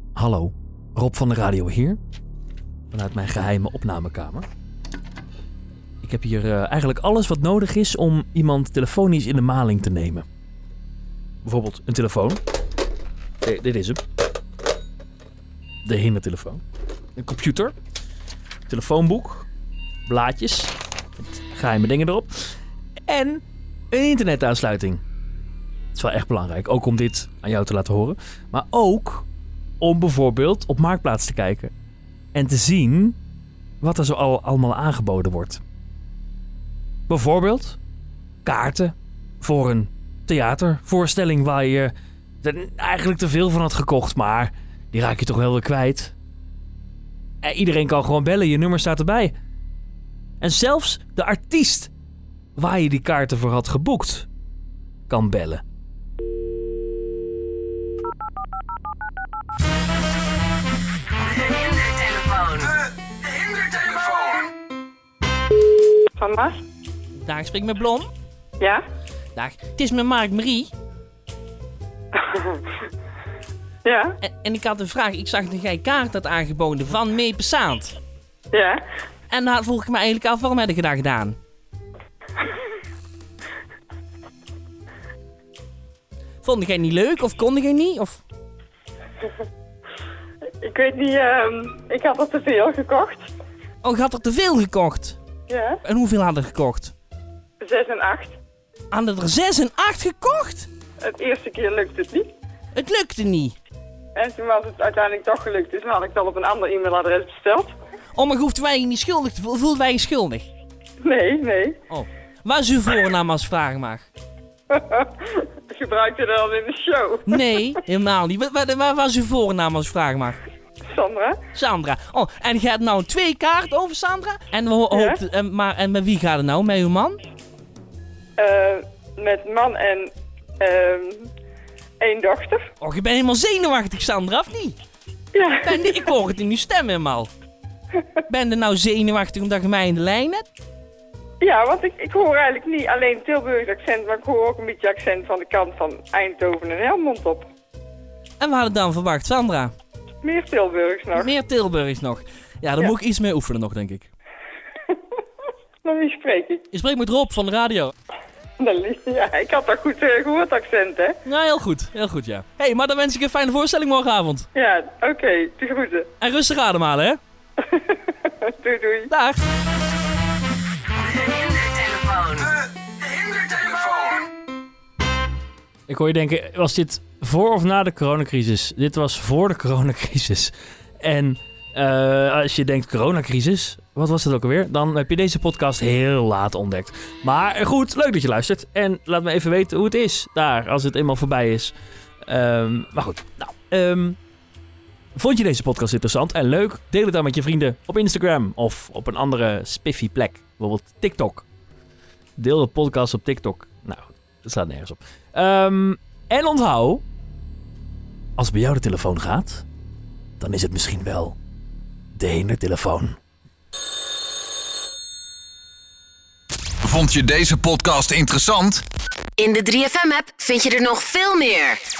Hallo, Rob van de Radio hier. Vanuit mijn geheime opnamekamer. Ik heb hier eh, eigenlijk alles wat nodig is om iemand telefonisch in de maling te nemen. Bijvoorbeeld een telefoon. Eh, dit is hem. De hindertelefoon. Een computer. Telefoonboek. Blaadjes. Met geheime dingen erop. En een internetaansluiting. Het is wel echt belangrijk. Ook om dit aan jou te laten horen. Maar ook om bijvoorbeeld op Marktplaats te kijken. En te zien wat er zo al, allemaal aangeboden wordt. Bijvoorbeeld kaarten voor een theatervoorstelling waar je er eigenlijk te veel van had gekocht, maar die raak je toch wel weer kwijt. En iedereen kan gewoon bellen, je nummer staat erbij. En zelfs de artiest waar je die kaarten voor had geboekt, kan bellen. De hindertelefoon. De hindertelefoon. Sanne? Dag, ik spreek met Blom. Ja? Dag. Het is met Mark Marie. Ja? En, en ik had een vraag. Ik zag dat jij kaart had aangeboden van Meepesaand. Ja? En daar vroeg ik me eigenlijk af, waarom heb ik dat gedaan? Vond jij niet leuk of kon jij niet? Of... Ik weet niet, ehm, ik had er te veel gekocht. Oh, je had er te veel gekocht. Ja? En hoeveel hadden er gekocht? Zes en acht. Hadden er zes en acht gekocht? Het eerste keer lukte het niet. Het lukte niet. En toen was het uiteindelijk toch gelukt. Dus toen had ik het al op een ander e-mailadres besteld. Oh, maar je hoeft wij je niet schuldig te voelen. Voelt wij je schuldig? Nee, nee. Oh. Wat is uw voornaam als ik vragen mag? Ik gebruikte dat al in de show. Nee, helemaal niet. Wat, wat, wat was uw voornaam als ik vragen mag? Sandra? Sandra. Oh, en je hebt nou twee kaarten over Sandra? En, we ho- Ja. hoopt, en, maar, en met wie gaat het nou? Met uw man? Eh, met man en ehm één dochter. Och, je bent helemaal zenuwachtig, Sandra, of niet? Ja. Ben, ik hoor het in uw stem helemaal. Ben je nou zenuwachtig omdat je mij in de lijn hebt? Ja, want ik, ik hoor eigenlijk niet alleen Tilburgs accent, maar ik hoor ook een beetje accent van de kant van Eindhoven en Helmond op. En we hadden dan verwacht, Sandra. Meer Tilburgs nog. Meer Tilburgs nog. Ja, daar Ja. moet ik iets mee oefenen nog, denk ik. Maar wie spreek ik? Je spreekt met Rob van de radio. Annelies, ja, ik had dat goed eh, gehoord accent, hè? Nou, heel goed. Heel goed, ja. Hé, hey, maar dan wens ik je een fijne voorstelling morgenavond. Ja, oké, de groeten. En rustig ademhalen, hè? Doei, doei. Dag. De hindertelefoon. De hindertelefoon. Ik hoor je denken, was dit voor of na de coronacrisis? Dit was voor de coronacrisis. En eh, als je denkt coronacrisis, wat was dat ook alweer? Dan heb je deze podcast heel laat ontdekt. Maar eh, goed, leuk dat je luistert. En laat me even weten hoe het is daar, als het eenmaal voorbij is. Ehm, maar goed, nou. ehm, vond je deze podcast interessant en leuk? Deel het dan met je vrienden op Instagram of op een andere spiffy plek. Bijvoorbeeld TikTok. Deel de podcast op TikTok. Nou goed, dat staat nergens op. Ehm, en onthoud, als het bij jou de telefoon gaat, dan is het misschien wel de hindertelefoon. Vond je deze podcast interessant? In de 3FM-app vind je er nog veel meer.